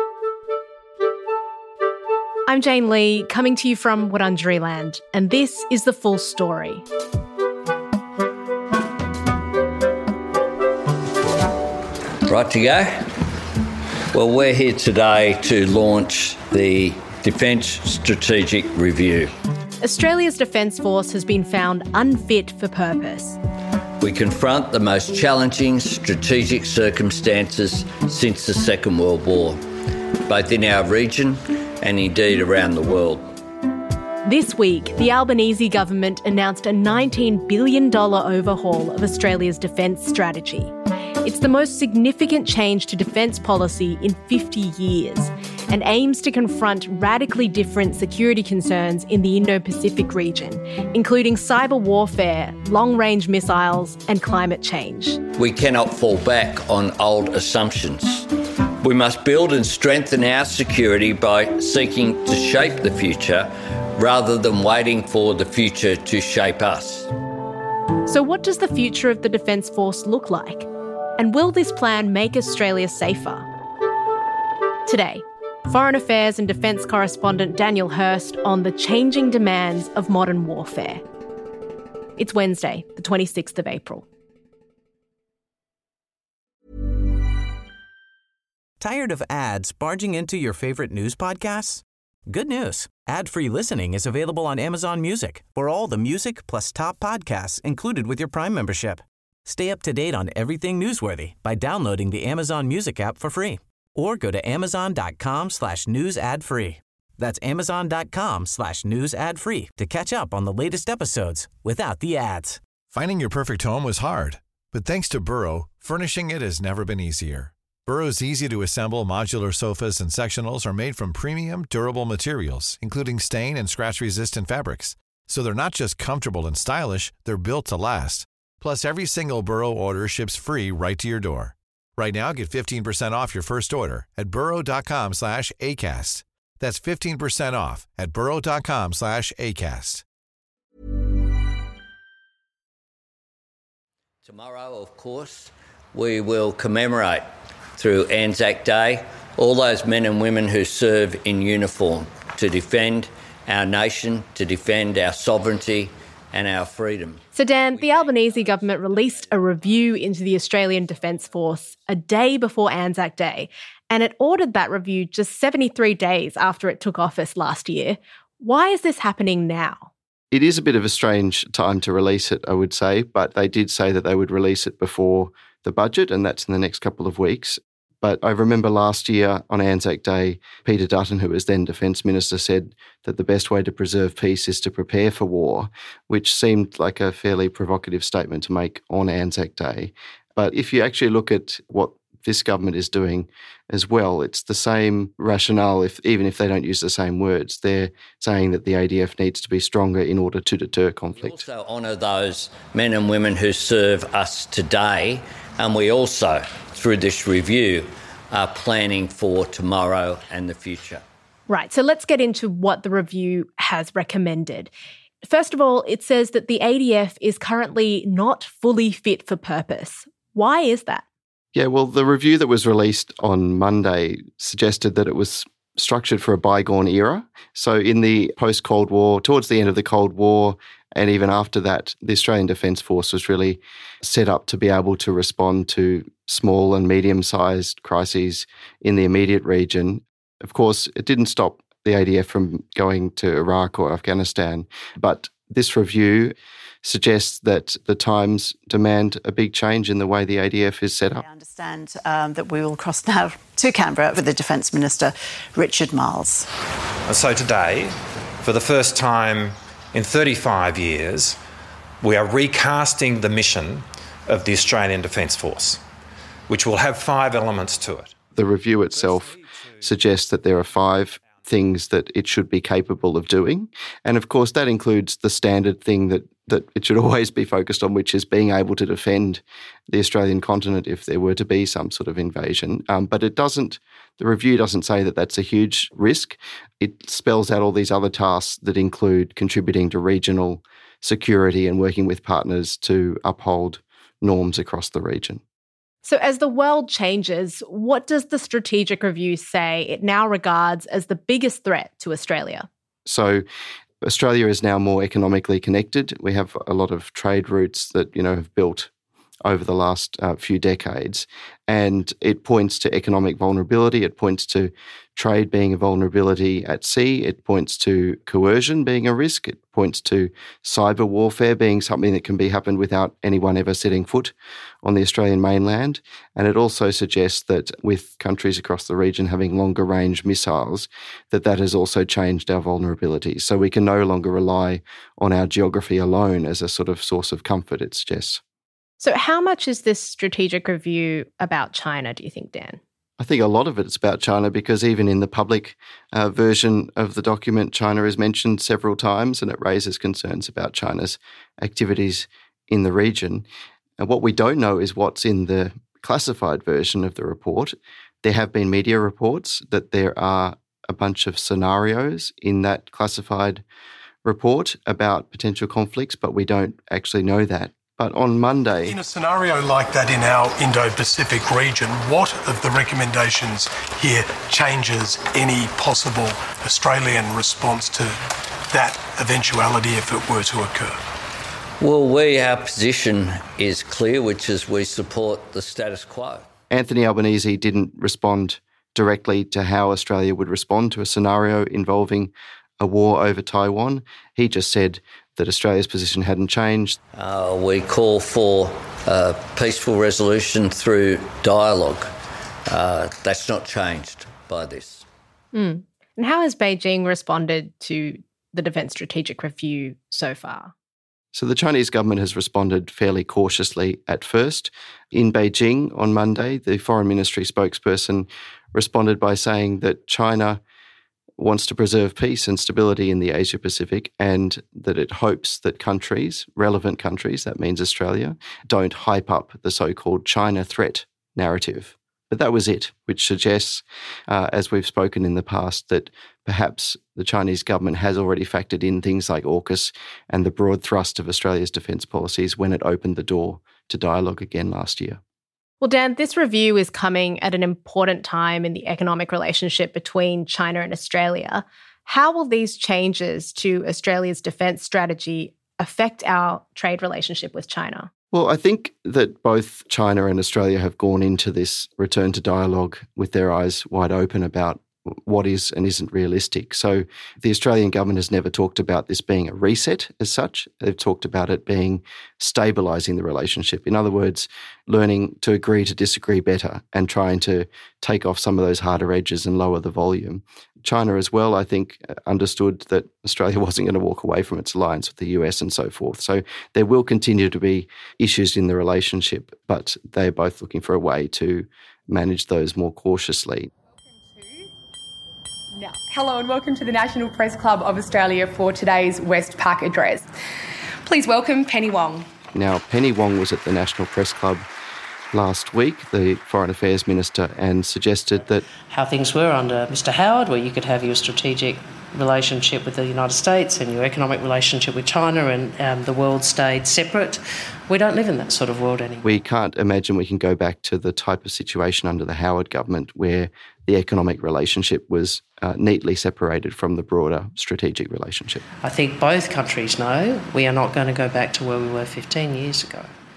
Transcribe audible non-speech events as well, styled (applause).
I'm Jane Lee, coming to you from Wurundjeri Land, and this is the full story. Right to go? Well, we're here today to launch the Defence Strategic Review. Australia's Defence Force has been found unfit for purpose. We confront the most challenging strategic circumstances since the Second World War, both in our region and indeed around the world. This week, the Albanese government announced a $19 billion overhaul of Australia's defence strategy. It's the most significant change to defence policy in 50 years and aims to confront radically different security concerns in the Indo Pacific region, including cyber warfare, long range missiles, and climate change. We cannot fall back on old assumptions. We must build and strengthen our security by seeking to shape the future rather than waiting for the future to shape us. So, what does the future of the Defence Force look like? And will this plan make Australia safer? Today, Foreign Affairs and Defence correspondent Daniel Hurst on the changing demands of modern warfare. It's Wednesday, the 26th of April. Tired of ads barging into your favorite news podcasts? Good news. Ad-free listening is available on Amazon Music for all the music plus top podcasts included with your Prime membership. Stay up to date on everything newsworthy by downloading the Amazon Music app for free or go to amazon.com slash news ad free. That's amazon.com slash news ad free to catch up on the latest episodes without the ads. Finding your perfect home was hard, but thanks to Burrow, furnishing it has never been easier. Burrow's easy to assemble modular sofas and sectionals are made from premium, durable materials, including stain and scratch resistant fabrics. So they're not just comfortable and stylish, they're built to last. Plus, every single Burrow order ships free right to your door. Right now, get 15% off your first order at burrow.com slash ACAST. That's 15% off at burrow.com slash ACAST. Tomorrow, of course, we will commemorate through Anzac Day all those men and women who serve in uniform to defend our nation, to defend our sovereignty and our freedom. So, Dan, the Albanese government released a review into the Australian Defence Force a day before Anzac Day, and it ordered that review just 73 days after it took office last year. Why is this happening now? It is a bit of a strange time to release it, I would say, but they did say that they would release it before the budget, and that's in the next couple of weeks. But I remember last year on Anzac Day, Peter Dutton, who was then Defence Minister, said that the best way to preserve peace is to prepare for war, which seemed like a fairly provocative statement to make on Anzac Day. But if you actually look at what this government is doing as well, it's the same rationale, if, even if they don't use the same words. They're saying that the ADF needs to be stronger in order to deter conflict. We also honour those men and women who serve us today, and we also through this review are planning for tomorrow and the future. Right. So let's get into what the review has recommended. First of all, it says that the ADF is currently not fully fit for purpose. Why is that? Yeah, well, the review that was released on Monday suggested that it was structured for a bygone era. So, in the post Cold War, towards the end of the Cold War, and even after that, the Australian Defence Force was really set up to be able to respond to small and medium sized crises in the immediate region. Of course, it didn't stop the ADF from going to Iraq or Afghanistan, but this review suggests that the times demand a big change in the way the ADF is set up. I understand um, that we will cross now to Canberra with the Defence Minister, Richard Marles. So today, for the first time in 35 years, we are recasting the mission of the Australian Defence Force, which will have five elements to it. The review itself suggests that there are five things that it should be capable of doing. And of course, that includes the standard thing that, that it should (laughs) always be focused on, which is being able to defend the Australian continent if there were to be some sort of invasion. Um, but it doesn't, the review doesn't say that that's a huge risk. It spells out all these other tasks that include contributing to regional security and working with partners to uphold norms across the region. So, as the world changes, what does the strategic review say it now regards as the biggest threat to Australia? So, Australia is now more economically connected. We have a lot of trade routes that you know have built over the last uh, few decades. And it points to economic vulnerability. It points to trade being a vulnerability at sea. It points to coercion being a risk. It points to cyber warfare being something that can be happened without anyone ever setting foot on the Australian mainland. And it also suggests that with countries across the region having longer range missiles, that that has also changed our vulnerability. So we can no longer rely on our geography alone as a sort of source of comfort, it suggests. So, how much is this strategic review about China, do you think, Dan? I think a lot of it's about China because even in the public uh, version of the document, China is mentioned several times and it raises concerns about China's activities in the region. And what we don't know is what's in the classified version of the report. There have been media reports that there are a bunch of scenarios in that classified report about potential conflicts, but we don't actually know that. But on Monday. In a scenario like that in our Indo Pacific region, what of the recommendations here changes any possible Australian response to that eventuality if it were to occur? Well, we, our position is clear, which is we support the status quo. Anthony Albanese didn't respond directly to how Australia would respond to a scenario involving a war over Taiwan. He just said that Australia's position hadn't changed. Uh, we call for a peaceful resolution through dialogue. Uh, that's not changed by this. Mm. And how has Beijing responded to the Defence Strategic Review so far? So the Chinese government has responded fairly cautiously at first. In Beijing on Monday, the foreign ministry spokesperson responded by saying that China wants to preserve peace and stability in the Asia Pacific and that it hopes that countries, relevant countries, that means Australia, don't hype up the so called China threat narrative. But that was it, which suggests, uh, as we've spoken in the past, that perhaps the Chinese government has already factored in things like AUKUS and the broad thrust of Australia's defence policies when it opened the door to dialogue again last year. Well, Dan, this review is coming at an important time in the economic relationship between China and Australia. How will these changes to Australia's defence strategy affect our trade relationship with China? Well, I think that both China and Australia have gone into this return to dialogue with their eyes wide open about what is and isn't realistic. So the Australian government has never talked about this being a reset as such. They've talked about it being stabilizing the relationship. In other words, learning to agree to disagree better and trying to take off some of those harder edges and lower the volume. China as well, I think, uh, understood that Australia (laughs) wasn't going to walk away from its alliance with the US and so forth. So there will continue to be issues in the relationship, but they're both looking for a way to manage those more cautiously. Now, hello and welcome to the National Press Club of Australia for today's Westpac address. Please welcome Penny Wong. Now, Penny Wong was at the National Press Club last week, the Foreign Affairs Minister, and suggested that how things were under Mr. Howard, where you could have your strategic relationship with the United States and your economic relationship with China, and um, the world stayed separate. We don't live in that sort of world anymore. We can't imagine we can go back to the type of situation under the Howard government where the economic relationship was uh, neatly separated from the broader strategic relationship. I think both countries know we are not going to go back to where we were 15 years ago.